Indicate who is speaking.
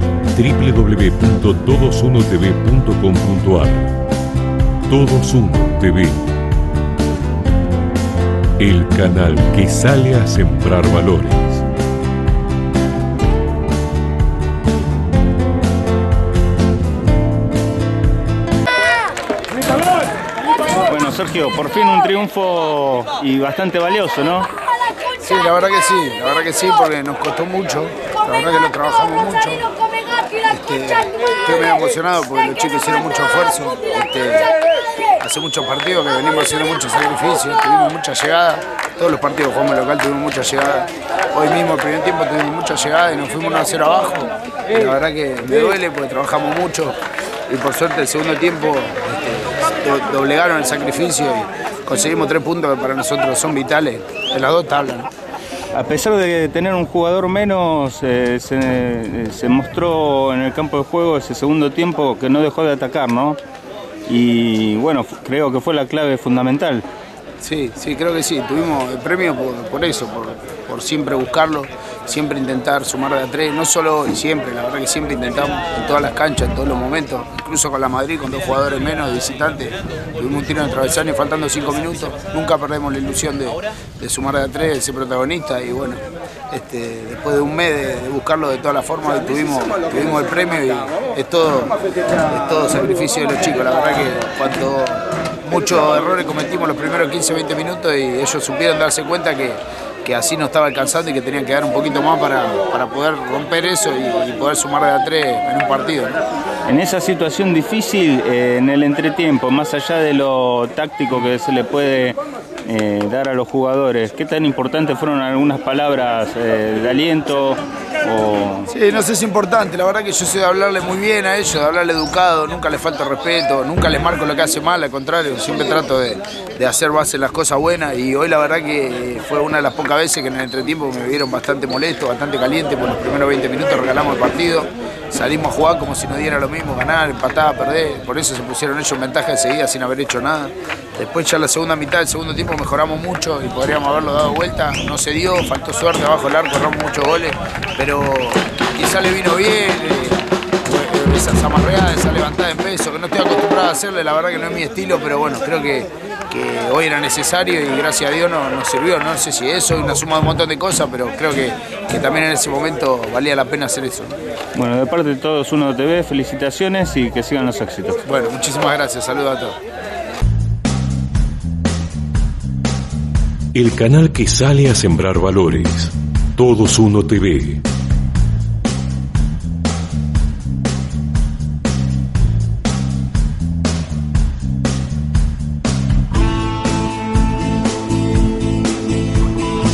Speaker 1: www.todosunotv.com.ar Todos Uno TV. El canal que sale a sembrar valores.
Speaker 2: Bueno, Sergio, por fin un triunfo y bastante valioso, ¿no?
Speaker 3: Sí, la verdad que sí, la verdad que sí, porque nos costó mucho, la verdad que lo trabajamos mucho. Este, estoy medio emocionado porque los chicos hicieron mucho esfuerzo. Este, hace muchos partidos que venimos haciendo mucho sacrificio, tuvimos mucha llegada. Todos los partidos jugamos local tuvimos mucha llegada. Hoy mismo, el primer tiempo, tuvimos mucha llegada y nos fuimos 1 a 0 abajo. Y la verdad que me duele porque trabajamos mucho y por suerte el segundo tiempo este, do- doblegaron el sacrificio conseguimos tres puntos que para nosotros son vitales en las dos tablas. ¿no?
Speaker 2: A pesar de tener un jugador menos, eh, se, eh, se mostró en el campo de juego ese segundo tiempo que no dejó de atacar, ¿no? Y bueno, creo que fue la clave fundamental.
Speaker 3: Sí, sí, creo que sí. Tuvimos el premio por, por eso, por, por siempre buscarlo, siempre intentar sumar de a tres, no solo hoy, siempre, la verdad que siempre intentamos en todas las canchas, en todos los momentos, incluso con la Madrid, con dos jugadores menos de visitante, tuvimos un tiro en el travesaño faltando cinco minutos, nunca perdemos la ilusión de, de sumar de a tres, de ser protagonista y bueno, este, después de un mes de, buscarlo de todas las formas, tuvimos, tuvimos el premio y es todo, es todo sacrificio de los chicos, la verdad que cuando muchos errores cometimos los primeros 15-20 minutos y ellos supieron darse cuenta que, que así no estaba alcanzando y que tenían que dar un poquito más para, para poder romper eso y, poder sumar de a tres en un partido.
Speaker 2: En esa situación difícil, eh, en el entretiempo, más allá de lo táctico que se le puede eh, dar a los jugadores, ¿qué tan importantes fueron algunas palabras eh, de aliento?
Speaker 3: Sí, no sé es importante, la verdad que yo sé de hablarle muy bien a ellos, de hablarle educado, nunca les falta respeto, nunca les marco lo que hace mal, al contrario, siempre trato de, de hacer base en las cosas buenas. Y hoy la verdad que fue una de las pocas veces que en el entretiempo me vieron bastante molesto, bastante caliente, por los primeros 20 minutos regalamos el partido, salimos a jugar como si nos diera lo mismo, ganar, empatar, perder, por eso se pusieron ellos en ventaja enseguida sin haber hecho nada. Después ya la segunda mitad del segundo tiempo mejoramos mucho y podríamos haberlo dado vuelta, no se dio, faltó suerte abajo el arco, erramos muchos goles, pero quizá le vino bien, eh, esas amarreadas, esa levantada en peso, que no estoy acostumbrado a hacerle, la verdad que no es mi estilo, pero bueno, creo que, que hoy era necesario y gracias a Dios no- nos sirvió, no sé si eso, una suma de un montón de cosas, pero creo que, que también en ese momento valía la pena hacer eso.
Speaker 2: Bueno, de parte de todos Uno TV, felicitaciones y que sigan los éxitos.
Speaker 3: Bueno, muchísimas gracias, saludos a todos.
Speaker 1: El canal que sale a sembrar valores. Todos Uno TV.